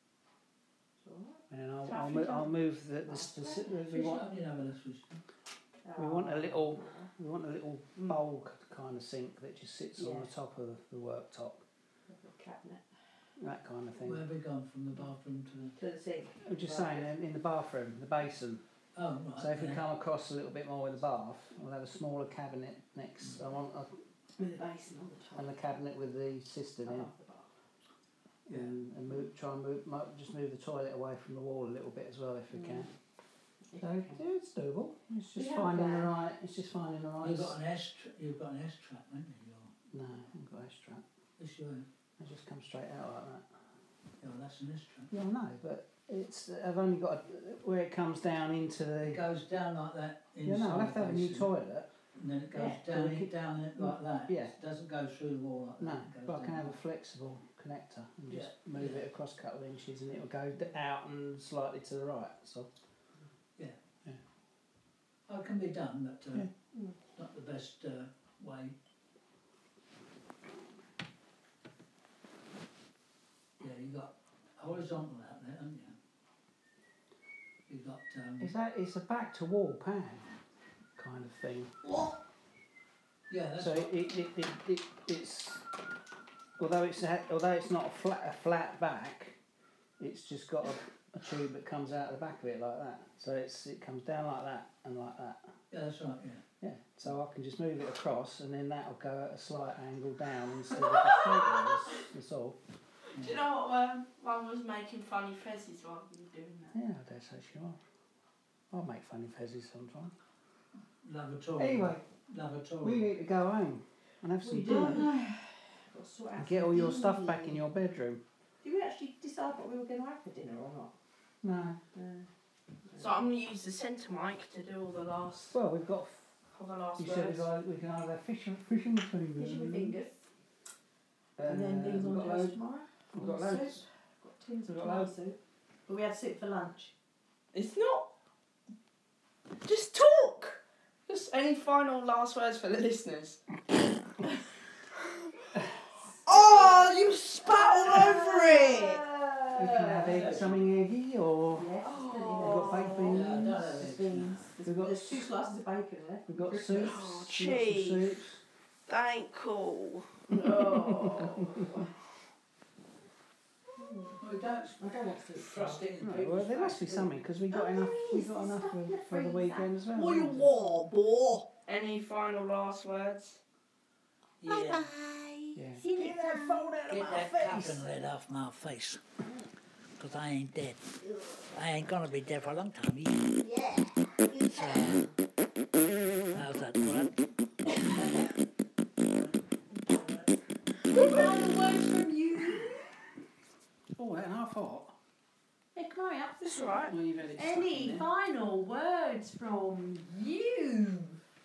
It's alright. And then I'll I'll, mo- I'll move the, the specific. We want You know, that's what's- We want a Ah. little- we want a little Mm. bowl kind of sink that just sits on Yeah. the top of the worktop, Little cabinet that kind of thing. where have we gone from the bathroom to the, to the sink. I'm just Right. saying, uh, in, in the bathroom, the basin. oh, right. So if we yeah. come across a little bit more with the bath, we'll have a smaller cabinet next. I want a, With a basin on the top. and the cabinet with the cistern in. Above the bar. and, and move, try and move, might just move the toilet away from the wall a little bit as well if we can. If Mm. So you yeah, it's doable. It's just We have a finding the plan. right. It's just finding the right. You've s- got an S, tra- you've got an S trap, haven't you? Your- No, I've got a strap. This your, It just comes straight out like that. yeah, that's an S trap. Yeah, I know, but it's. I've only got a, where it comes down into It the. goes down like that Yeah, inside. no, I have to have a new basin, toilet. And then it goes Yeah. down, So we it, down it like that. Yeah. It doesn't go through the wall like that. No, it goes but I can down. have a flexible connector and just Yeah. move it across a couple of inches and it'll go d- out and slightly to the right. So Oh, it can be done, but uh, Yeah. Mm. not the best uh, way. Yeah, you got horizontal out there, haven't you? You got um, is that it's a back to wall pan kind of thing. yeah, that's So it, it, it, it, it, it's although it's ha- although it's not a flat a flat back, it's just got a, a tube that comes out of the back of it like that. So it's it comes down like that and like that. yeah, that's right. Yeah. Yeah. So I can just move it across and then that'll go at a slight angle down instead of a straight line. That's, that's all. Do you know what um, Mum was making funny faces while we were doing that? Yeah, I dare say she will. I'll make funny faces sometime. Oh, Lavatory. Anyway, lavatory. we need to go home and have some We dinner. don't. Got to sort out And get all your some stuff back in dinner. your bedroom. Did we actually decide what we were going to have for dinner or not? Uh, No. No. So I'm going to use the centre mic to do all the last, Well, we've got all the last You words. said we, got, we can either fish and fish and fingers. Fishing fingers. Mm. Uh, And then things we've on got toast loads. tomorrow. We've got Soup. loads. Got tins We've of got tomato loads. soup. But we had soup for lunch. It's not. Just talk. Just any final last words for the listeners. oh, you spat all over it. We can have egg, something eggy or Yes, Oh, we've Oh, got baked Yeah, beans. I don't have there's it. beans. There's, We've got there's two s- slices of bacon left. We've got Oh, soups. we've Christmas. got some cheese. soups. Thank you. Oh. Well, we don't I don't want soup. thrust it in No, people's well, there must be face, do something because we got Oh, enough. there We is. got There's enough stuff for, in the for the freezer. weekend as well. What you haven't want, boy? Any final last words? we? Yeah. we? Yeah. Get that phone out of my face. Get that lid off my face. Because I ain't dead. I ain't going to be dead for a long time. either. Yeah. You can. How's that work? Final words from you. Oh, and half hot. They're coming up this right. Well, you've had it stuck in Any there. final words from you?